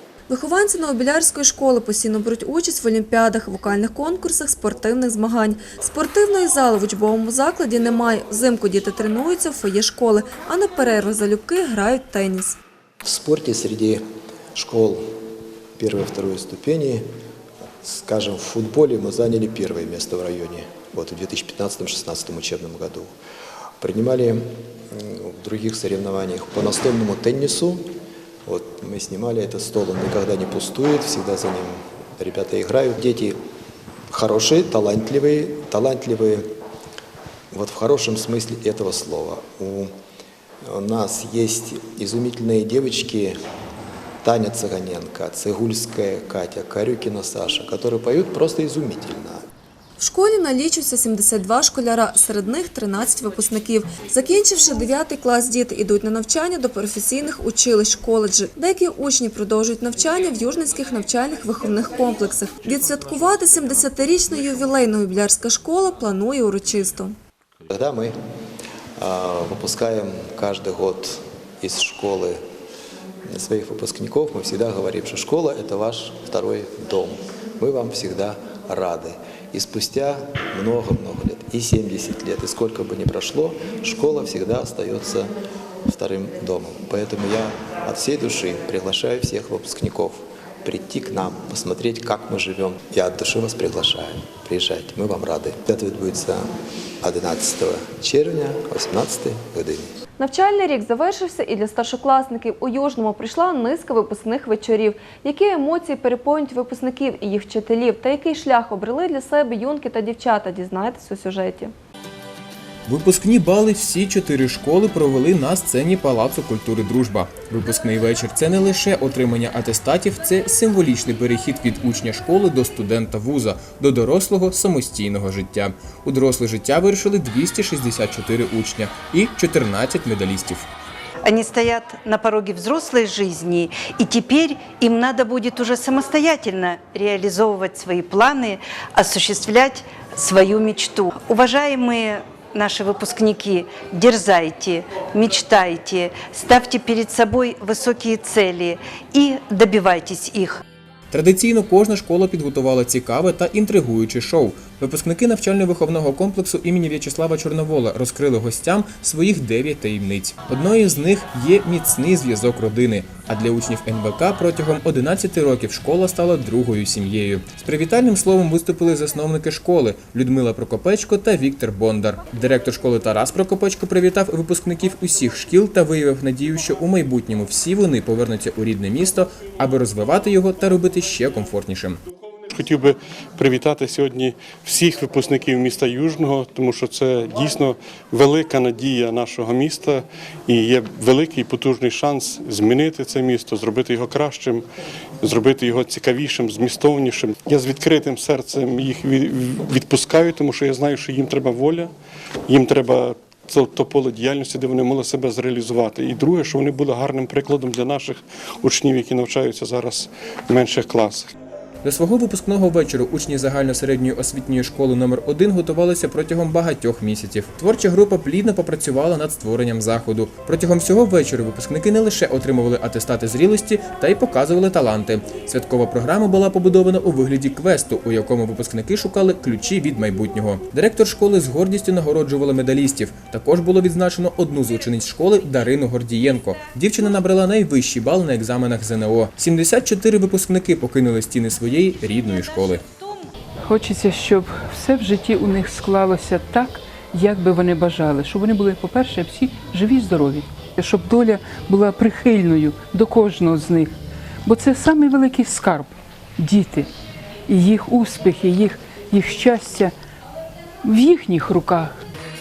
Вихованці Новобілярської школи постійно беруть участь в олімпіадах, вокальних конкурсах, спортивних змагань. Спортивної зали в учбовому закладі немає. Взимку діти тренуються в фоє школи, а на перерву залюбки грають теніс. В спорте среди школ первой и второй ступени, скажем, в футболе мы заняли первое место в районе вот, в 2015-2016 учебном году. Принимали в других соревнованиях по настольному теннису. Вот, мы снимали этот стол, он никогда не пустует, всегда за ним ребята играют. Дети хорошие, талантливые, талантливые вот в хорошем смысле этого слова. У нас есть изумительные девочки Таня Цыганенко, Цегульская Катя, Карюкина Саша, которые поют просто изумительно. В школі налічується 72 школяра, серед них 13 випускників. Закінчивши 9 клас, діти йдуть на навчання до професійних училищ коледжі. Деякі учні продовжують навчання в южницьких навчальних виховних комплексах. Відсвяткувати 70-річний ювілейну юблярська школа планує урочисто. Когда ми випускаємо каждый год из школы своих выпускников, мы всегда говорим, что школа – это ваш второй дом. Ми вам всегда рады. И спустя много-много лет, и 70 лет, и сколько бы ни прошло, школа всегда остается вторым домом. Поэтому я от всей души приглашаю всех выпускников прийти к нам, посмотреть, как мы живем. Я от души вас приглашаю. Приезжайте, мы вам рады. Это відбудеться 11 червня, 18 годині. Навчальний рік завершився, і для старшокласників у Южному прийшла низка випускних вечорів. Які емоції переповнюють випускників і їх вчителів, та який шлях обрели для себе юнки та дівчата, дізнаєтесь у сюжеті. Випускні бали всі чотири школи провели на сцені Палацу культури Дружба. Випускний вечір це не лише отримання атестатів, це символічний перехід від учня школи до студента вуза, до дорослого самостійного життя. У доросле життя вирішили 264 учня і 14 медалістів. Они стоят на пороге взрослой жизни, и теперь им надо будет уже самостоятельно реализовывать свои планы, осуществлять свою мечту. Уважаемые наши выпускники, дерзайте, мечтайте, ставьте перед собой высокие цели и добивайтесь их. Традиційно кожна школа підготувала цікаве та інтригуюче шоу. Випускники навчально-виховного комплексу імені В'ячеслава Чорновола розкрили гостям своїх дев'ять таємниць. Одною з них є міцний зв'язок родини. А для учнів НВК протягом 11 років школа стала другою сім'єю. З привітальним словом виступили засновники школи Людмила Прокопечко та Віктор Бондар. Директор школи Тарас Прокопечко привітав випускників усіх шкіл та виявив надію, що у майбутньому всі вони повернуться у рідне місто, аби розвивати його та робити ще комфортнішим. Хотів би привітати сьогодні всіх випускників міста Южного, тому що це дійсно велика надія нашого міста і є великий потужний шанс змінити це місто, зробити його кращим, зробити його цікавішим, змістовнішим. Я з відкритим серцем їх ві- відпускаю, тому що я знаю, що їм треба воля, їм треба. Це то поле діяльності, де вони могли себе зреалізувати. І друге, що вони були гарним прикладом для наших учнів, які навчаються зараз в менших класах. До свого випускного вечору учні загальносередньої освітньої школи номер 1 готувалися протягом багатьох місяців. Творча група плідно попрацювала над створенням заходу. Протягом всього вечора випускники не лише отримували атестати зрілості, та й показували таланти. Святкова програма була побудована у вигляді квесту, у якому випускники шукали ключі від майбутнього. Директор школи з гордістю нагороджувала медалістів. Також було відзначено одну з учениць школи Дарину Гордієнко. Дівчина набрала найвищий бал на екзаменах ЗНО. 74 випускники покинули стіни своєї рідної школи. Хочеться, щоб все в житті у них склалося так, як би вони бажали, щоб вони були, по-перше, всі живі, здорові, щоб доля була прихильною до кожного з них. Бо це самий великий скарб діти, і їх успіхи, їх, їх щастя в їхніх руках.